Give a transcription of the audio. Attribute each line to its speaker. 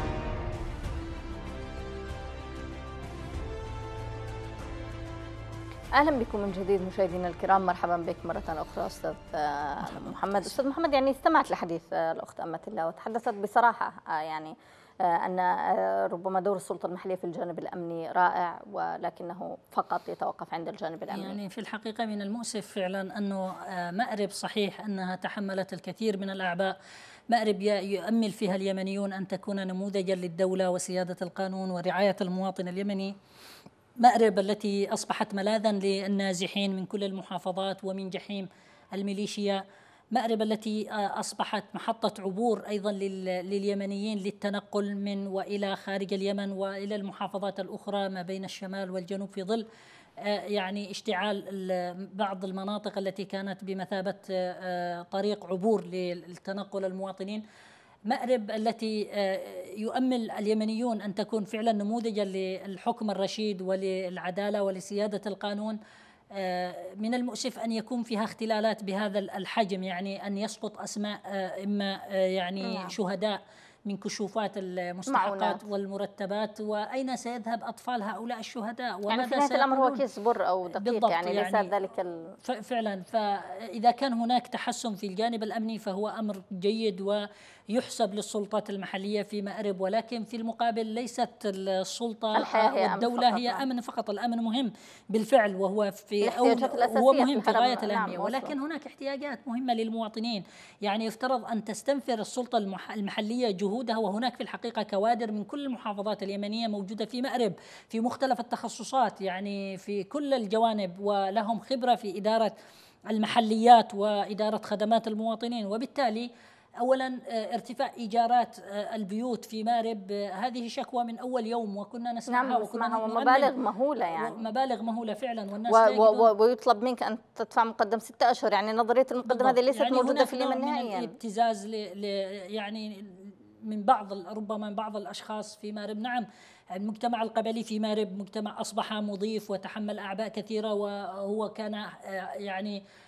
Speaker 1: أهلا بكم من جديد مشاهدينا الكرام. مرحبا بك مرة أخرى أستاذ آه، محمد. أستاذ محمد يعني استمعت لحديث آه، الأخت أمة الله وتحدثت بصراحة آه، يعني أن ربما دور السلطة المحلية في الجانب الأمني رائع ولكنه فقط يتوقف عند الجانب الأمني.
Speaker 2: يعني في الحقيقة من المؤسف فعلا أنه مأرب صحيح أنها تحملت الكثير من الأعباء. مأرب يؤمل فيها اليمنيون أن تكون نموذجا للدولة وسيادة القانون ورعاية المواطن اليمني. مأرب التي أصبحت ملاذا للنازحين من كل المحافظات ومن جحيم الميليشيا. مأرب التي أصبحت محطة عبور أيضا لليمنيين للتنقل من وإلى خارج اليمن وإلى المحافظات الأخرى ما بين الشمال والجنوب في ظل يعني اشتعال بعض المناطق التي كانت بمثابة طريق عبور للتنقل المواطنين. مأرب التي آه، يؤمل اليمنيون أن تكون فعلا نموذجا للحكم الرشيد وللعدالة ولسيادة القانون. آه، من المؤسف أن يكون فيها اختلالات بهذا الحجم يعني أن يسقط أسماء آه، إما يعني نعم. شهداء من كشوفات المستحقات معونات. والمرتبات. وأين سيذهب أطفال هؤلاء الشهداء؟
Speaker 1: يعني في نهاية الأمر هو كيس بر أو دقيق يعني, يعني ليس ذلك ال...
Speaker 2: فعلا. فإذا كان هناك تحسن في الجانب الأمني فهو أمر جيد و يحسب للسلطات المحلية في مأرب ولكن في المقابل ليست السلطة
Speaker 1: هي
Speaker 2: والدولة هي
Speaker 1: نعم.
Speaker 2: أمن فقط. الأمن مهم بالفعل وهو في أو هو مهم في غاية الأهمية نعم ولكن هناك احتياجات مهمة للمواطنين. يعني يفترض أن تستنفر السلطة المحلية جهودها وهناك في الحقيقة كوادر من كل المحافظات اليمنية موجودة في مأرب في مختلف التخصصات يعني في كل الجوانب ولهم خبرة في إدارة المحليات وإدارة خدمات المواطنين. وبالتالي اولا آه، ارتفاع إيجارات آه، البيوت في مارب آه، هذه شكوى من أول يوم وكنا نسمعها
Speaker 1: نعم وكنا مبالغ مهولة يعني.
Speaker 2: مبالغ مهولة فعلا
Speaker 1: والناس و و ويطلب منك أن تدفع مقدم ستة أشهر يعني نظرية المقدم هذه ليست يعني موجودة في اليمن نهائيا
Speaker 2: ابتزاز ل يعني من بعض ربما من بعض الأشخاص في مارب. نعم المجتمع القبلي في مارب مجتمع أصبح مضيف وتحمل أعباء كثيرة وهو كان يعني